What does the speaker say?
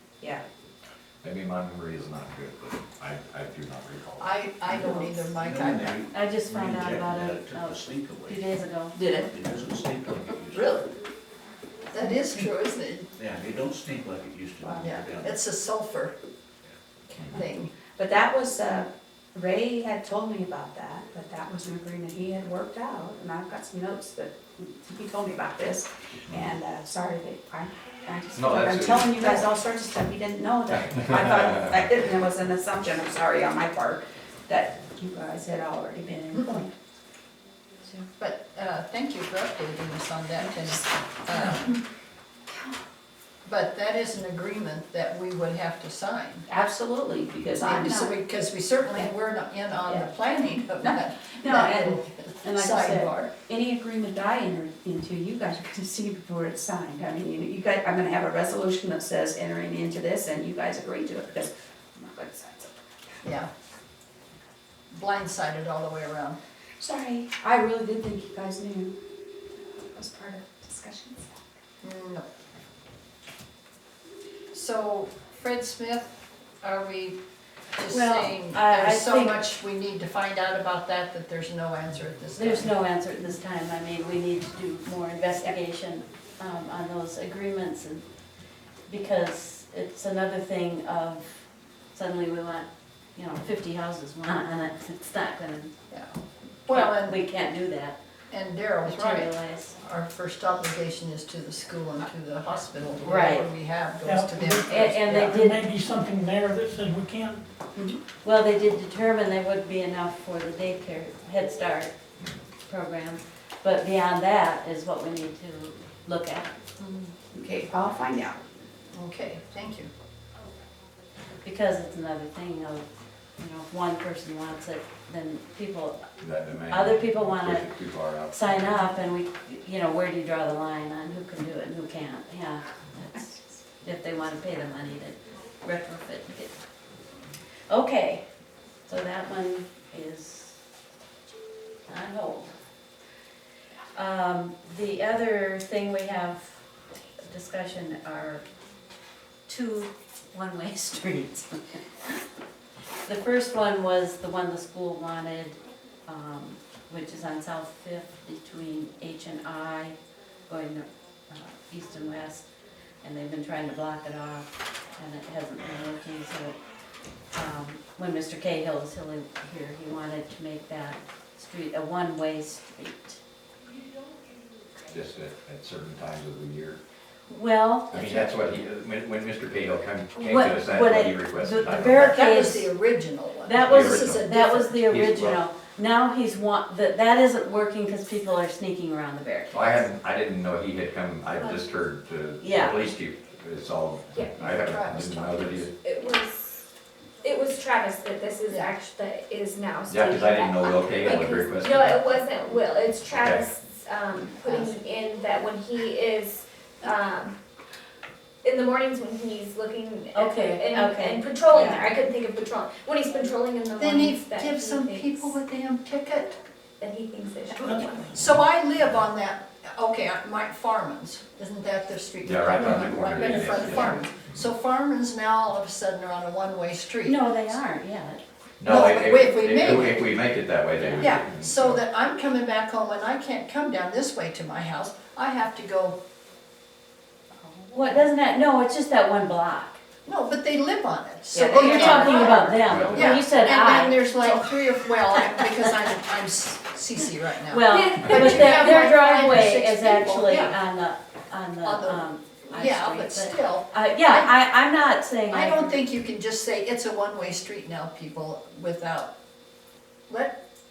yeah, Maybe my memory is not good, but I, I do not recall. I, I don't either, Mike, I, I just found out about Reinjected it that, Took the sleep a few away. days ago. did it? It doesn't sneak like it used to. really? That is true, isn't it? Yeah, it don't sneak like it used to. when Yeah, you're down it's a sulfur thing. But that was, uh, Ray had told me about that, but that was an agreement he had worked out, and I've got some notes that he told me about this, and, uh, sorry that I, I just, No, that's I'm it. telling you guys all sorts of stuff, he didn't know that. I thought, I didn't, it was an assumption, I'm sorry on my part, that you guys had already been informed. So, But, uh, thank you for updating us on that, and, uh, but that is an agreement that we would have to sign. Absolutely, because I'm not. Because we certainly were not in on the Yeah. planning of that, No, that and- and like I said, sidebar. Any agreement I enter into, you guys are gonna see before it's signed. I mean, you- you guys, I'm gonna have a resolution that says entering into this and you guys agree to it because I'm not gonna sign something. Yeah. Blindsided all the way around. Sorry, I really did think you guys knew. That was part of discussions. No. So Fred Smith, are we just Well, saying, I- I there's so think- much we need to find out about that, that there's no answer at this time? There's no answer at this time. I mean, we need to do more investigation um, on those agreements and because it's another thing of suddenly we want, you know, fifty houses want on it. It's not gonna, Yeah. Well, and, we can't do that. and Daryl's right, Materialize. our first obligation is to the school and to the hospital. Right. Whatever we have Yeah. goes to them first. And- and they yeah. did- There may be something there that says we can't, Well, they did determine there would be enough for the daycare Head Start program, but beyond that is what we need to look at. Okay, I'll find out. Okay, thank you. Because it's another thing of, you know, if one person wants it, then people That it may- Other people wanna push it Too far out. sign up and we, you know, where do you draw the line on who can do it and who can't? Yeah, that's, if they wanna pay the money to retrofit and get. Okay, so that one is on hold. Um, the other thing we have discussion are two one-way streets. The first one was the one the school wanted, um, which is on South Fifth between H and I, going uh, east and west, and they've been trying to block it off, and it hasn't been working, so, um, when Mr. Cahill was hilly- here, he wanted to make that street a one-way street. Just at, at certain times of the year. Well, I mean, that's what he, when, when Mr. Cahill come- came What- to us, that's what what he it- requested. I the- the don't know. very- That was Case- the original one. that The was, original. that was the He's- well- original. Now he's want, that, that isn't working because people are sneaking around the barricades. Well, I hadn't, I didn't know he had come, I just heard the the Uh, Yeah. police chief, it's all, Yeah. I haven't, Travis didn't know talked that to he. us. It was, it was Travis that this is Yeah. actually, that is now. Yeah, cause I didn't know Will stating Cahill that- had requested. No, that. it wasn't Will, it's Travis, um, putting in that when he is, um, in the mornings when he's looking. at- Okay, and- okay. And patrolling Yeah. there, I couldn't think of patrol, when he's patrolling in the Then he mornings that he gives some thinks- people with him ticket. That he thinks they should. Okay. So I live on that, okay, Mike Farman's, isn't that the street? Yeah, right on the corner, Right in front of yeah. Farman's. So Farman's now all of a sudden are on a one-way street. No, they aren't, yeah. No, No, if, if we- if if, we make if we make it that way, they would. Yeah, so that I'm coming back home and I can't come down this way to my house. I have to go, What, doesn't that, no, it's just that one block. no, but they live on it. So Yeah, they You're can't- talking about them, Yeah, when you said And then I, there's like three of, well, I- because I'm, I'm s- CC right now. well, Yeah. but But you their, have their like five or driveway six is people, actually yeah. on the, on the, On the- um, I Yeah, street, but still. Uh, yeah, I, I'm not saying. I don't think you can just say it's a one-way street now, people, without, let,